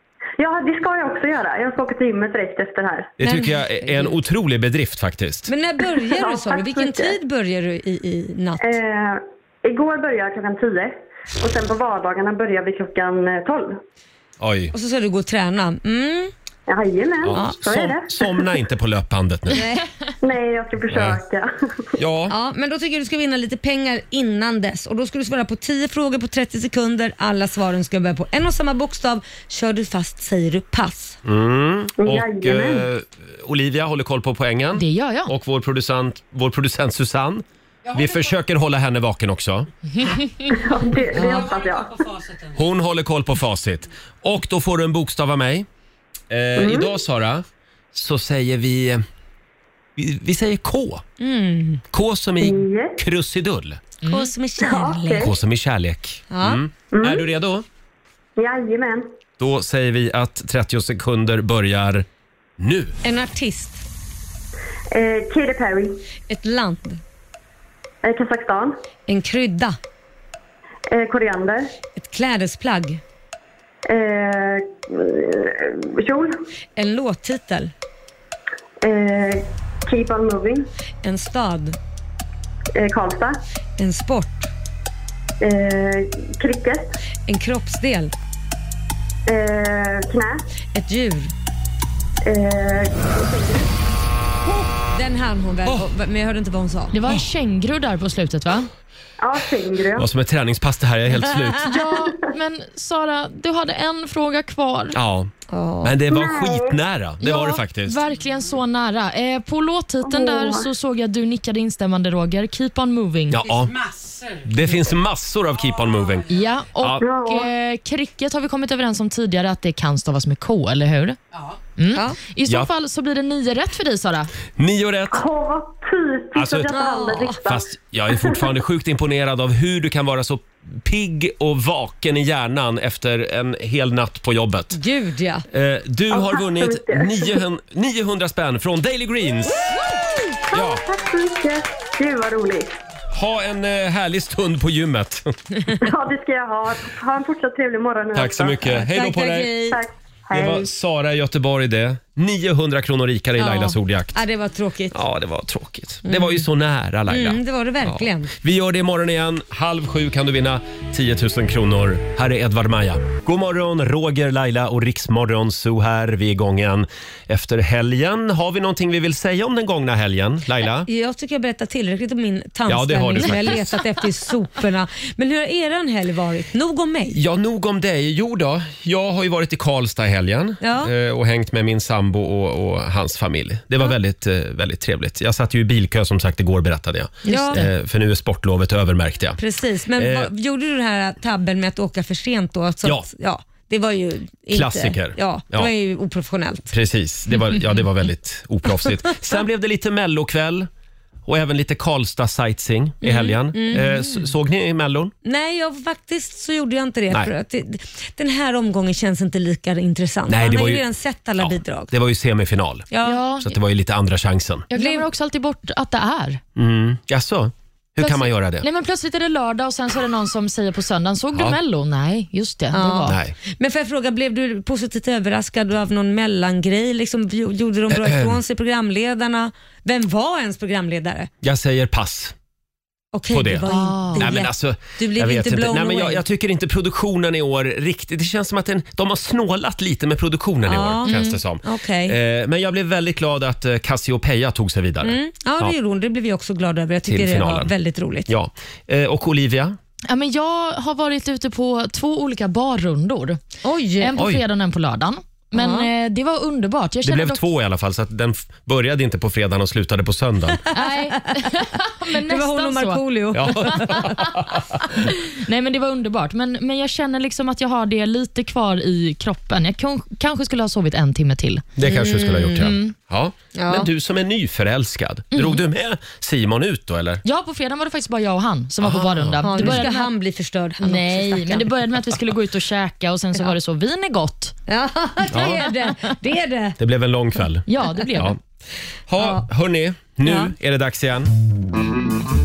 Ja, det ska jag också göra. Jag ska åka till gymmet direkt efter här. Det tycker jag är en otrolig bedrift faktiskt. Men när börjar du sa du? tack så Vilken mycket. tid börjar du i, i natt? Eh, igår började jag klockan 10 och sen på vardagarna börjar vi klockan eh, 12. Oj. Och så ska du gå och träna. Mm. Jajamän, Ja, så är som, det. somna inte på löpbandet nu. Nej, jag ska försöka. Ja, Ja, men då tycker jag du ska vinna lite pengar innan dess och då ska du svara på 10 frågor på 30 sekunder. Alla svaren ska börja på en och samma bokstav. Kör du fast säger du pass. och Jajamän. eh, Olivia håller koll på poängen. Det gör jag. Och vår producent, vår producent Susanne. Vi försöker hålla henne vaken också. Ja, det, det hoppas jag. Hon håller koll på facit. Och då får du en bokstav av mig. Eh, Idag Sara, så säger vi... Vi, vi säger K. K som i Yes. krusidull. Och som är Ja, kärlek. okej. K som i kärlek. Ja. Mm. Är du redo? Jajamän. Då säger vi att 30 sekunder börjar nu. En artist. Eh, Katy Perry, Ett land. eh, Kazakstan, En krydda. eh, koriander, Ett klädesplagg. eh, eh, kjol, En låttitel. eh, Keep on moving, En stad. eh, Karlstad, En sport. eh, cricket, En kroppsdel. eh, knä, Ett djur. eh, Den hann hon väl, men jag hörde inte vad hon sa. Det var en känguru där på slutet va? ja, tyngre. Det var som ett träningspass det här, jag är helt slut. Ja, men Sara, du hade en fråga kvar. Ja, men det var skitnära. Det var det faktiskt. Verkligen så nära. Eh, på låttiteln där så såg jag att du nickade instämmande Roger. Keep on moving. Ja, det finns massor av Keep On Moving. Ja, och Ja. Eh, cricket har vi kommit överens om tidigare att det kan stavas med K, eller hur? Mm. Ja. I så Ja. fall så blir det nio rätt för dig Sara. Nio rätt. Åh, vad typiskt Alltså- att jag tar hand om riksdagen. Fast jag är fortfarande sjukt imponerad av hur du kan vara så pigg och vaken i hjärnan efter en hel natt på jobbet. Gud ja. Eh, Du har tack så vunnit mycket. 900, 900 spänn från Daily Greens. Ja, Tack så mycket. Gud, vad roligt. ha en eh, härlig stund på gymmet. Ja, det ska jag ha. Ha en fortsatt trevlig morgon. nu Tack så också. mycket. Hej då Tack, på tack, dig. hej. Tack. Det Hej. var Sara i Göteborg det. 900 kronor rikare i Lailas ordjakt. Ja, det var tråkigt. Ja, det var tråkigt. Det var ju så nära Laila. Mm, det var det verkligen. Vi gör det imorgon igen. Halv sju kan du vinna 10 000 kronor. Här är Edvard Maja. God morgon, Roger, Laila och Riksmorgon Zoo här. Vi är igång igen efter helgen. Har vi någonting vi vill säga om den gångna helgen, Laila? Jag tycker jag berättar tillräckligt om min Ja, det har du tandställning som jag faktiskt. letat efter i soporna. Men hur har eran helg varit? Nog om mig. Ja, nog om dig. Jo då, jag har ju varit i Karlstad i helgen Ja. eh, och hängt med min sambo och, och hans familj. Det var väldigt, eh, väldigt trevligt. Jag satt ju i bilkö som sagt igår berättade jag. Ja. Eh, För nu är sportlovet över märkte jag. Precis, men Eh. vad, gjorde du den här tabben med att åka för sent då? Så Ja. Att, ja. Det var ju inte, Klassiker. Ja, det Ja. var ju oprofessionellt. Precis, det var, ja, det var väldigt oproffsigt. Sen blev det lite mellokväll och även lite Karlstad sightseeing i Mm, helgen. Eh, s- såg ni mellon? Nej, jag, faktiskt så gjorde jag inte det. Nej. För att det. Den här omgången känns inte lika intressant. Nej, det Man har var ju ju- redan sett alla bidrag. Det var ju semifinal, Ja. Ja, så att det var ju lite andra chansen. Mm. jag glömmer också alltid bort att det är. Jaså, hur kan man göra det? Nej men plötsligt är det lördag och sen så är det någon som säger på söndagen, såg du Ja. Mello? Nej, just det. det var. Nej. Men får jag fråga, blev du positivt överraskad av någon mellangrej? Liksom, gj- gjorde de Äh, bra ifrån sig programledarna? Vem var ens programledare? Jag säger pass. Okej, På det. det. var Ah. inte Nej, men jätte- alltså, Du blev jag vet inte blown Nej, men jag, away. jag tycker inte produktionen i år riktigt... Det känns som att den, de har snålat lite med produktionen i Ja. Mm. år, känns det som. Okej. Eh, men jag blev väldigt glad att eh, Cassiopeia tog sig vidare. Mm. Ja, det Ja. gjorde hon. Det blev jag också glad över. Jag tyckte Till det var finalen. väldigt roligt. Ja. Eh, och Olivia? Ja, men jag har varit ute på två olika barrundor. Oj! En på Oj. fredagen och en på lördagen. Men eh, det var underbart. Jag Det känner blev dock- två i alla fall, så att den f- började inte på fredagen och slutade på söndagen. Nej, men det var hon och nästan så. Markoolio. Ja. Nej men det var underbart. Men, men jag känner liksom att jag har det lite kvar i kroppen. Jag kan, kanske skulle ha sovit en timme till. Det kanske du skulle ha gjort, ja. ja. Mm. Ja. Mm. Men du som är nyförälskad, drog du med Simon ut då eller? Ja, på fredagen var det faktiskt bara jag och han som var på barrunda. Ah. Ja, det nu började ska med... han bli förstörd. Han också, Nej, stackarn. men det började med att vi skulle gå ut och käka och sen så var det så, vin är gott. Ja, det är det. Det är det. Det blev en lång kväll. Ja, det blev Ja. det. Ha, hörni, nu är det dags igen.